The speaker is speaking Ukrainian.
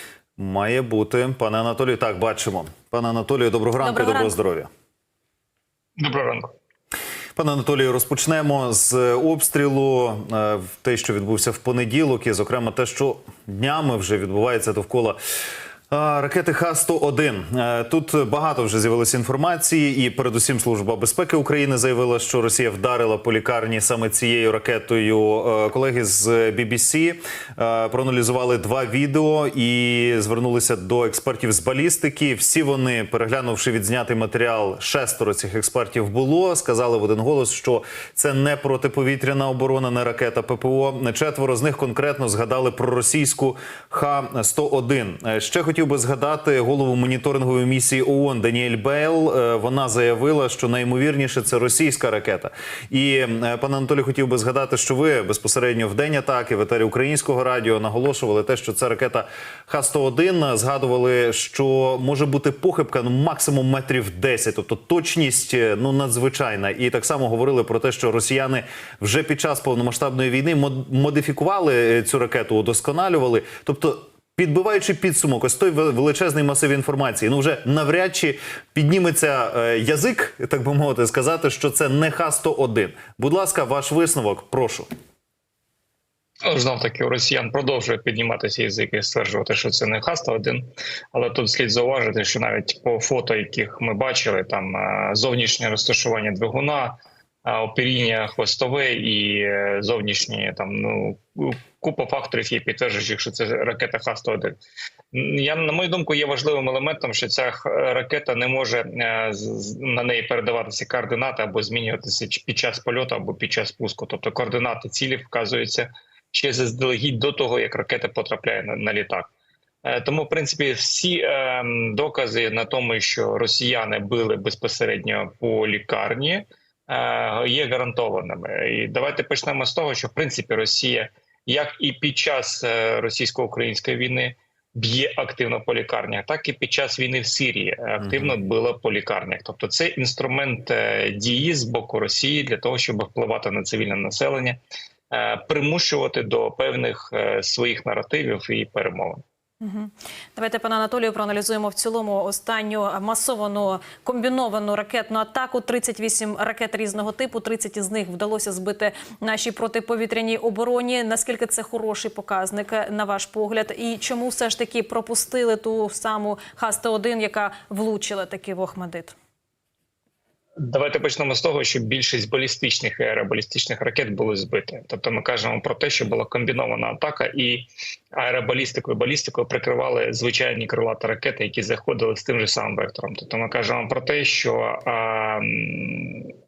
має бути. Пане Анатолію, так бачимо. Пане Анатолію, доброго ранку, Доброго доброго здоров'я. Доброго ранку. Пане Анатолію, розпочнемо з обстрілу. е, в Те, що відбувся в понеділок, і зокрема те, що днями вже відбувається довкола. Ракети Х-101. Е, Тут багато вже з'явилося інформації, і передусім Служба безпеки України заявила, що Росія вдарила по лікарні саме цією ракетою. Е, Колеги з BBC е, проаналізували два відео і звернулися до експертів з балістики. Всі вони, переглянувши відзнятий матеріал, шестеро цих експертів було. Сказали в один голос, що це не протиповітряна оборона, не ракета ППО. Четверо з них конкретно згадали про російську Х-101. Е, Ще хотів би згадати голову моніторингової місії ООН Даніель Бейл. Е, Вона заявила, що найімовірніше це російська ракета. І е, пане Анатолій, хотів би згадати, що ви безпосередньо в день атаки в етері українського радіо наголошували те, що це ракета Х-101. Згадували, що може бути похибка ну максимум метрів 10, тобто точність е, ну надзвичайна. І так само говорили про те, що росіяни вже під час повномасштабної війни мод- модифікували цю ракету, удосконалювали. Тобто. Підбиваючи підсумок, ось той величезний масив інформації, ну вже навряд чи підніметься е, язик, так би мовити, сказати, що це не Х-101. Будь ласка, ваш висновок, прошу. Знов таки у росіян продовжує підніматися язик і стверджувати, що це не Х-101. Але тут слід зауважити, що навіть по фото, яких ми бачили, там е, зовнішнє розташування двигуна, е, опіріння хвостове і е, зовнішні там ну купа факторів є підтверджуючих, що це ракета Х-101. Я на мою думку є важливим елементом, що ця ракета не може е, на неї передаватися координати або змінюватися під час польоту або під час пуску. Тобто координати цілі вказуються ще заздалегідь до того, як ракета потрапляє на, на літак. Е, Тому, в принципі, всі е, докази на тому, що росіяни били безпосередньо по лікарні, е, є гарантованими. І давайте почнемо з того, що в принципі Росія, як і під час е, російсько-української війни, б'є активно по лікарнях, так і під час війни в Сирії е, активно била по лікарнях. Тобто, це інструмент е, дії з боку Росії для того, щоб впливати на цивільне населення, е, примушувати до певних е, своїх наративів і перемовин. Давайте, пане Анатолію, проаналізуємо в цілому останню масовану комбіновану ракетну атаку. 38 ракет різного типу. 30 із них вдалося збити нашій протиповітряній обороні. Наскільки це хороший показник, на ваш погляд? І чому все ж таки пропустили ту саму Х-101, яка влучила такий вохмадит? Охмадит? Давайте почнемо з того, що більшість балістичних і аеробалістичних ракет були збиті. Тобто, ми кажемо про те, що була комбінована атака, і аеробалістикою балістикою прикривали звичайні крилаті ракети, які заходили з тим же самим вектором. Тобто, ми кажемо про те, що а,